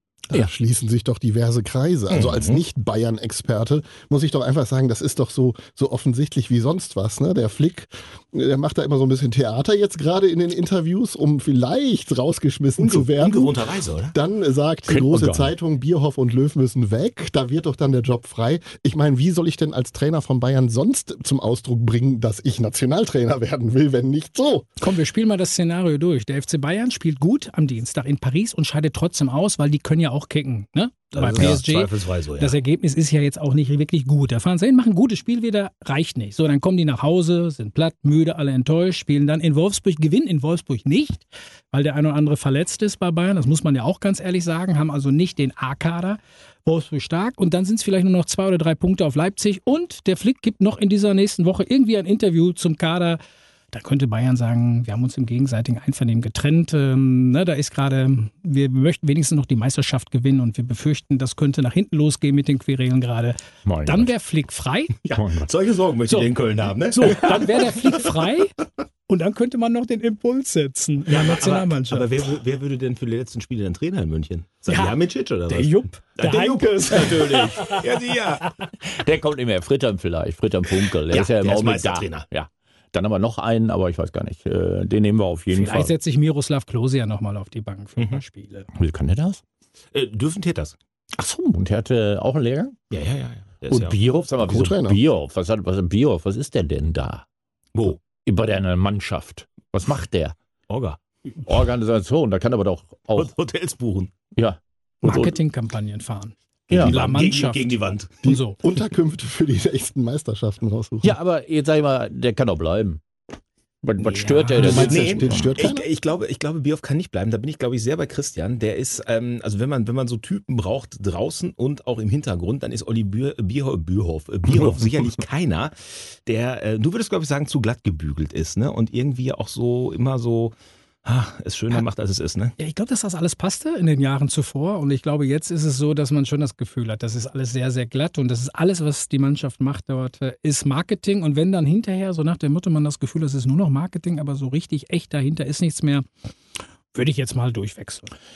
Da Ja. Mhm. schließen sich doch diverse Kreise. Also als Nicht-Bayern-Experte muss ich doch einfach sagen, das ist doch so, so offensichtlich wie sonst was. Ne? Der Flick, der macht da immer so ein bisschen Theater jetzt gerade in den Interviews, um vielleicht Um rausgeschmissen zu werden. Ungewohnterweise, oder? Dann sagt die Kennt man große gar nicht. Zeitung, Bierhoff und Löw müssen weg. Da wird doch dann der Job frei. Ich meine, wie soll ich denn als Trainer von Bayern sonst zum Ausdruck bringen, dass ich Nationaltrainer werden will, wenn nicht so? Komm, wir spielen mal das Szenario durch. Der FC Bayern spielt gut am Dienstag in Paris und scheidet trotzdem aus, weil die können ja auch kicken. Ne? Bei Also, ja, PSG. Zweifelsfrei so, ja. Das Ergebnis ist ja jetzt auch nicht wirklich gut. Da fahren sie hin, machen ein gutes Spiel wieder, reicht nicht. So, dann kommen die nach Hause, sind platt, müde, alle enttäuscht, spielen dann in Wolfsburg, gewinnen in Wolfsburg nicht, weil der eine oder andere verletzt ist bei Bayern. Das muss man ja auch ganz ehrlich sagen, haben also nicht den A-Kader. Wolfsburg stark und dann sind es vielleicht nur noch zwei oder drei Punkte auf Leipzig und der Flick gibt noch in dieser nächsten Woche irgendwie ein Interview zum Kader. Da könnte Bayern sagen, wir haben uns im gegenseitigen Einvernehmen getrennt. Ähm, ne, da ist gerade, wir möchten wenigstens noch die Meisterschaft gewinnen und wir befürchten, das könnte nach hinten losgehen mit den Querelen gerade. Mein Dann Gott. wäre Flick frei. Ja, solche Sorgen möchte So. ich in Köln haben, ne? So, dann wäre der Flick frei Und dann könnte man noch den Impuls setzen in der Nationalmannschaft. Aber wer, wür- wer würde denn für die letzten Spiele dann Trainer in München? Salihamidzic oder was? der Jupp, Ja, der, der Heimke Jupp. ist natürlich. Ja, die, ja. Der kommt nicht mehr. Frittern vielleicht. Frittern Funkel. Der Ja, ist ja im der ist Augenblick da. Meistertrainer. Ja. Dann haben wir noch einen, aber ich weiß gar nicht. Äh, Den nehmen wir auf jeden Vielleicht Fall. setze ich Miroslav Klose ja nochmal auf die Bank für ein Mhm. paar Spiele. Wie kann der das? Äh, dürfen Täters. Ach so, und der hatte auch einen Lehrgang? Ja, ja, ja. ja. Der ist Und ja Bierhoff, sag mal, wieso Co-Trainer. Bierhoff? Was, hat, was, Bierhoff, was ist der denn da? Wo? Bei deiner Mannschaft. Was macht der? Orga. Organisation, da kann aber doch auch. Und Hotels buchen. Ja. Und- und- Marketingkampagnen fahren. Ja. Die La Gegen, Mannschaft. gegen die Wand. und so. Unterkünfte für die nächsten Meisterschaften raussuchen. ja, aber jetzt sag ich mal, der kann doch bleiben. Was, was Ja. stört der Du denn? meinst, Nee. den stört Ich, keiner? ich glaube, ich glaube, Bioff kann nicht bleiben. Da bin ich, glaube ich, sehr bei Christian. Der ist, ähm, also wenn man, wenn man so Typen braucht draußen und auch im Hintergrund, dann ist Olli Bier, Bier, Bierhoff, äh, Bierhoff sicherlich keiner, der, äh, du würdest, glaube ich, sagen, zu glatt gebügelt ist, ne? Und irgendwie auch so immer so, ah, es schöner macht, als es ist, ne? Ja, ich glaube, dass das alles passte in den Jahren zuvor. Und ich glaube, jetzt ist es so, dass man schon das Gefühl hat, das ist alles sehr, sehr glatt. Und das ist alles, was die Mannschaft macht dort, äh, ist Marketing. Und wenn dann hinterher, so nach dem Motto, man das Gefühl, das ist nur noch Marketing, aber so richtig echt dahinter ist nichts mehr, würde ich jetzt mal durchwechseln.